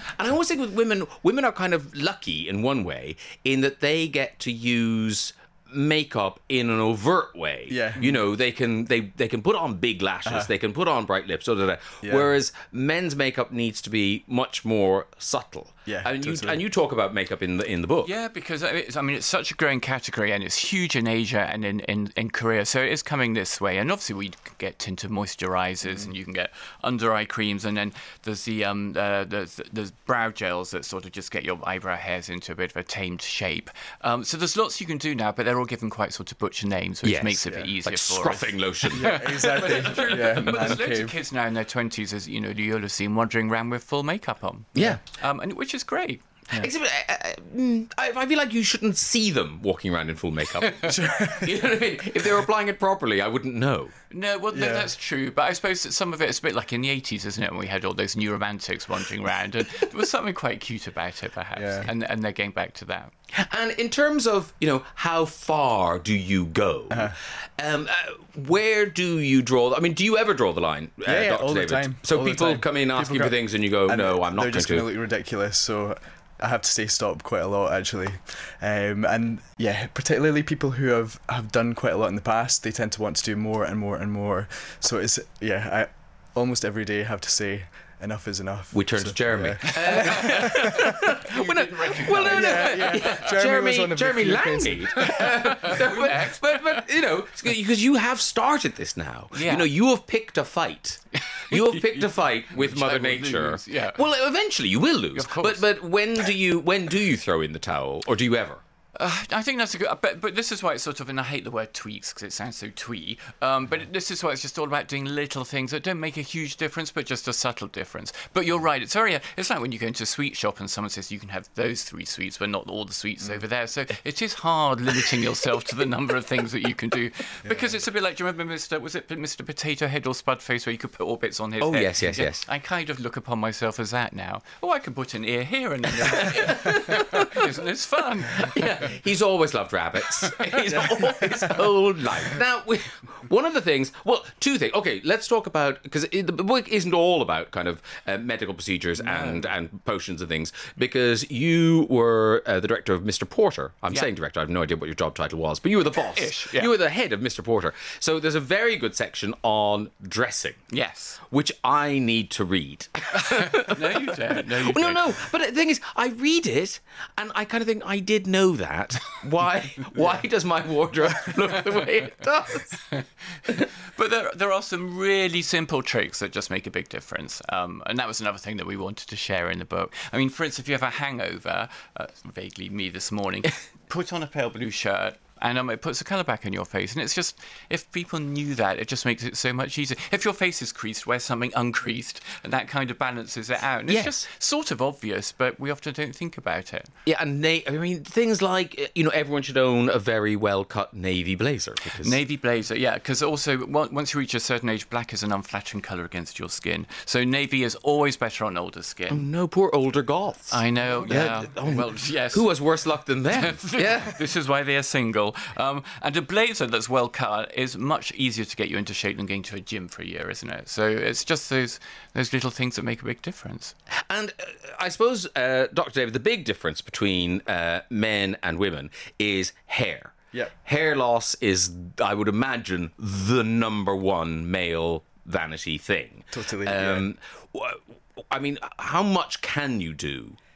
And I always think with women, women are kind of lucky in one way in that they get to use makeup in an overt way. Yeah. You know, they can they they can put on big lashes, they can put on bright lips, da, da, da. Yeah. whereas men's makeup needs to be much more subtle. Yeah, And you and you talk about makeup in the in the book. Yeah, because I mean, it's, I mean, it's such a growing category and it's huge in Asia and in, in, in Korea. So it is coming this way. And obviously, we get into moisturizers and you can get under eye creams. And then there's the um, uh, there's, there's brow gels that sort of just get your eyebrow hairs into a bit of a tamed shape. Um, so there's lots you can do now, but they're all given quite sort of butcher names, which Yes, makes it a yeah. bit easier Like for us. scruffing lotion. Exactly. yeah, But man there's loads of cave. kids now in their 20s, as you know, you'll have seen wandering around with full makeup on. Yeah. Um, and which is great. Except, uh, uh, mm, I, I feel like you shouldn't see them walking around in full makeup. you know what I mean? If they were applying it properly, I wouldn't know. No, well, no, that's true. But I suppose that some of it is a bit like in the 80s, isn't it? When we had all those new romantics wandering around. And there was something quite cute about it, perhaps. Yeah. And, and they're getting back to that. And in terms of, you know, how far do you go? Uh-huh. Um, uh, where do you draw? I mean, do you ever draw the line, uh, Yeah, yeah, Dr. all the David? time. So all people time. come in asking for things, and you go, and "No, I'm not They're just going to look ridiculous, so I have to say stop quite a lot actually. Um, and yeah, particularly people who have have done quite a lot in the past, they tend to want to do more and more and more. So it's yeah, I almost every day have to say enough is enough. We turn So, to Jeremy. yeah. well, no, well, no, no. yeah. Jeremy was one of Jeremy few cases. But, but, but, you know, because you have started this now. Yeah. You know, you have picked a fight. You have picked a fight with Which Mother Nature. lose, yeah. Well, eventually you will lose. Of course. But but when do you when do you throw in the towel, or do you ever? Uh, I think that's a good, but, but this is why it's sort of, and I hate the word tweaks because it sounds so twee. Um, but this is why it's just all about doing little things that don't make a huge difference, but just a subtle difference. But you're right, it's very, it's like when you go into a sweet shop and someone says you can have those three sweets, but not all the sweets over there. So it is hard limiting yourself to the number of things that you can do because it's a bit like, do you remember Mr. Was it Mr. Potato Head or Spudface where you could put orbits on his Oh, head? yes, yes, Yeah, yes. I kind of look upon myself as that now. Oh, I can put an ear here and an ear. Isn't this fun? yeah, he's always loved rabbits. He's all his whole life. Now, we, one of the things, well, two things. Okay, let's talk about because the book isn't all about kind of uh, medical procedures and and potions and things. Because you were uh, the director of Mr. Porter. I'm Yeah. saying director. I have no idea what your job title was, but you were the boss. Ish, yeah. You were the head of Mr. Porter. So there's a very good section on dressing, Yes. which I need to read. No, you don't. No, you Well, don't. no, no. But the thing is, I read it, and I kind of think I did know that. Why? Why does my wardrobe look the way it does? But there, there are some really simple tricks that just make a big difference. Um, and that was another thing that we wanted to share in the book. I mean, for instance, if you have a hangover, uh, vaguely me this morning, put on a pale blue shirt. And um, it puts the colour back in your face. And it's just, if people knew that, it just makes it so much easier. If your face is creased, wear something uncreased. And that kind of balances it out. And Yes. it's just sort of obvious, but we often don't think about it. Yeah, and na- I mean things like uh, you know everyone should own a very well cut navy blazer because Navy blazer, yeah, because also once you reach a certain age, black is an unflattering colour against your skin. So navy is always better on older skin. Oh, no poor older goths. I know, yeah. oh, well, yes. Who has worse luck than them? yeah. this is why they are single. Um, and a blazer that's well cut is much easier to get you into shape than going to a gym for a year, isn't it? So it's just those those little things that make a big difference. And uh, I suppose, uh, Dr. David, the big difference between uh, men and women is hair. Yep. Hair loss is, I would imagine, the number one male vanity thing. Totally, Um, wh- I mean, how much can you do?